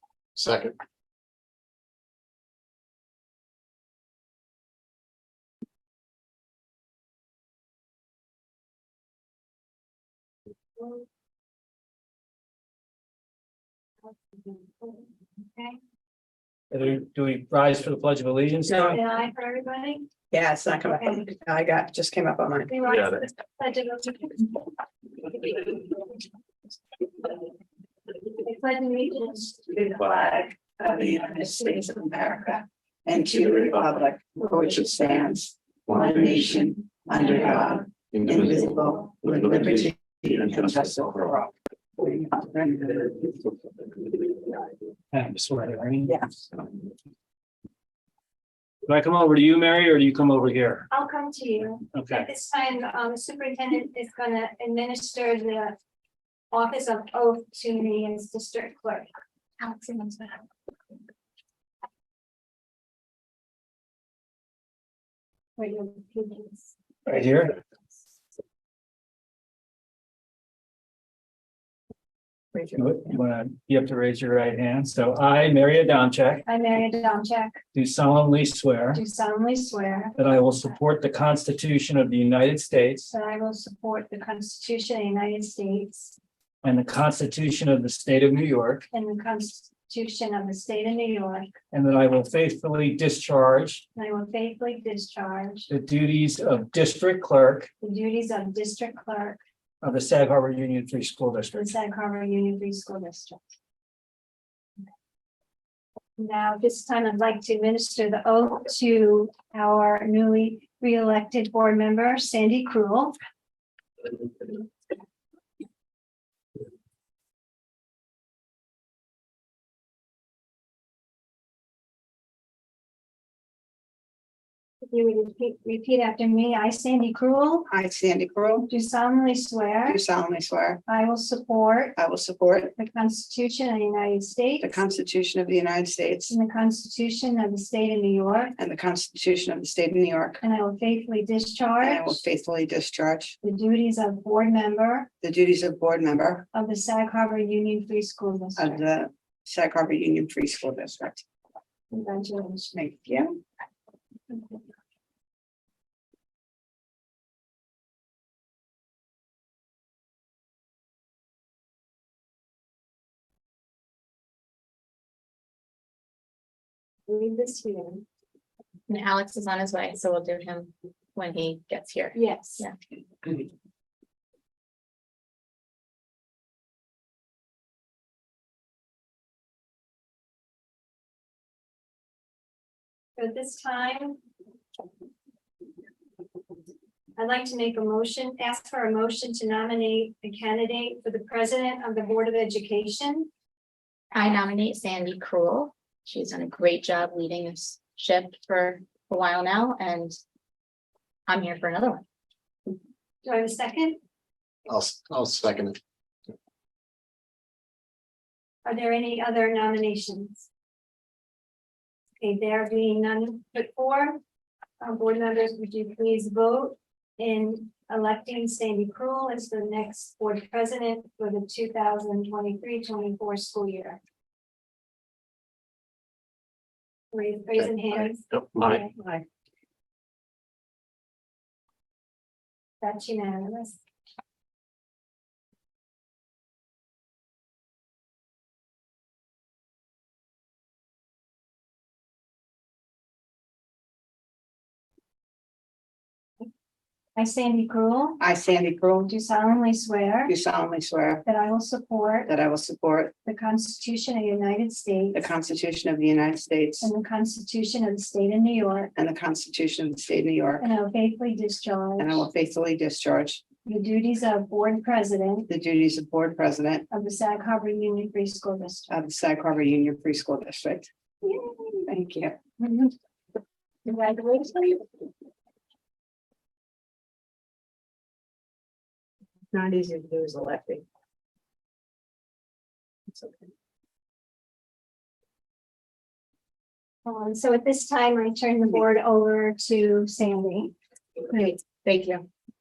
Second. Do we- do we rise for the Pledge of Allegiance? No, Did I for everybody? yeah, it's not coming up. I got, just came up on mine. We want Got to- I did not- I pledge allegiance To the flag of the United States of America and to the republic for which it stands, one nation, under God, indivisible, with liberty and justice for all. I'm sorry, Irene. Yeah. Do I come over to you, Mary, or do you come over here? I'll come to you. At Okay, this time, um, the superintendent is gonna administer the office of oath to me as district clerk. Alex, I'm sorry. Wait, you- you can- right here. You want to, you have to raise your right hand. So I, Mary Adamczyk, I, Mary Domcheck, do solemnly swear do solemnly swear that I will support the Constitution of the United States that I will support the Constitution of the United States and the Constitution of the State of New York, and the Constitution of the State of New York, and that I will faithfully discharge and I will faithfully discharge the duties of District Clerk the duties of district clerk of the Sag Harbor Union Free School for the District. Sag Harbor Union Free School District. Now, at this time I'd like to administer the oath to our newly re-elected board member Sandy Cruel. If you would repeat- repeat after me, I Sandy Cruel, I, Sandy Crowe, do solemnly swear do solemnly swear I will support I will support The Constitution of the United States. the Constitution of the United States And the Constitution of the State of New York. and the Constitution of the State of New York, And I will faithfully and I discharge will faithfully discharge the duties of board member the duties of board member of the Sag Harbor Union Free School of District. the Sag Harbor Union Free School District. Congratulations. Thank you. Leave this here. And Alex is on his way, so we'll do him when he gets here. Yes. Yeah. So At this time. I'd like to make a motion, ask for a motion to nominate a candidate for the president of the Board of Education. I nominate Sandy Cruel. She's done a great job leading this ship for a while now, and I'm here for another one. Do I have a second? I'll, s- I'll second it. Are there any other nominations? Okay, there being none put forward, uh, board members, would you please vote in electing Sandy Cruel as the next board president for the 2023-24 school year? Raise, raising hands. Aye. Aye. That's unanimous. I, Sandy Gruel, I, Sandy Crowe, do solemnly swear do solemnly swear that I will support that I will support the Constitution of the United States the Constitution of the United States and the Constitution of the State of New York, and the Constitution of the State of New York, and I will faithfully discharge and I will faithfully discharge the duties of board president the duties of board president of the Sag Harbor Union Free School District. of the Sag Harbor Union Free School District. Thank you. Congratulations. Not easy to do as electing. It's okay. Um, so at this time, I turn the board over to Sandy. Great, thank you.